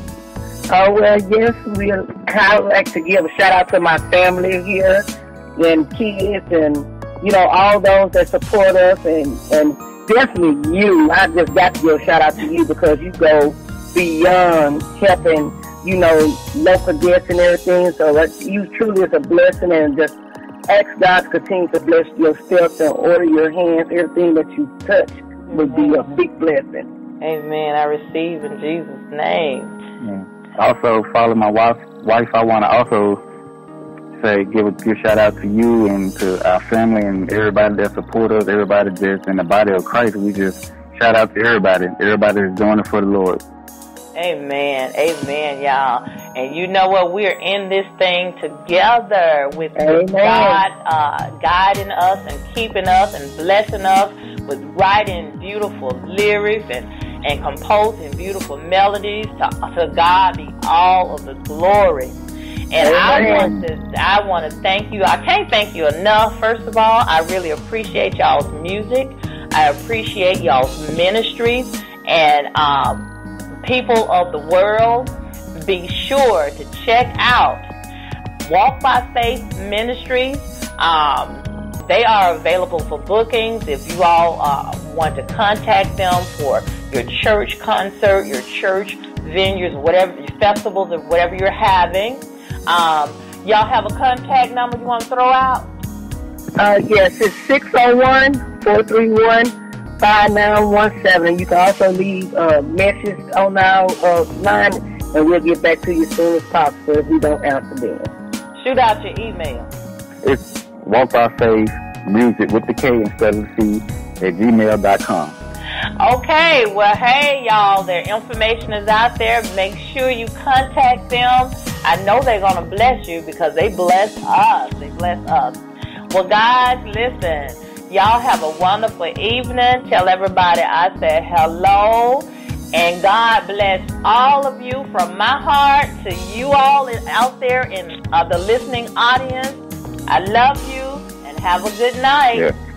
Oh well, yes, we. I would like to give a shout out to my family here, and kids, and you know all those that support us, and and definitely you. I just got to give a shout out to you because you go beyond helping, you know, local guests and everything. So that you truly is a blessing, and just ask God to continue to bless your steps and order your hands. Everything that you touch would be a big blessing. Amen. I receive in Jesus' name. Yeah. Also, follow my wife. Wife, I want to also say give a good shout out to you and to our family and everybody that support us. Everybody that's in the body of Christ. We just shout out to everybody. Everybody that's doing it for the Lord. Amen. Amen, y'all. And you know what? We're in this thing together with, with Amen. God uh, guiding us and keeping us and blessing us with writing beautiful lyrics and, and composing beautiful melodies. To, to God be all of the glory. And I want to I want to thank you. I can't thank you enough. First of all, I really appreciate y'all's music. I appreciate y'all's ministries and um, people of the world. Be sure to check out Walk by Faith Ministries. Um, they are available for bookings if you all uh, want to contact them for your church concert, your church venues, whatever festivals, or whatever you're having. Um, y'all have a contact number you want to throw out? Uh, yes, it's 601-431-5917. You can also leave a message on our uh, line, and we'll get back to you as soon as possible if we don't answer them. Shoot out your email. It's Walk by Faith Music with the K instead of the C at gmail.com. Okay, well, hey, y'all, their information is out there. Make sure you contact them. I know they're going to bless you because they bless us. They bless us. Well, guys, listen. Y'all have a wonderful evening. Tell everybody I said hello. And God bless all of you from my heart to you all out there in uh, the listening audience. I love you and have a good night. Yeah.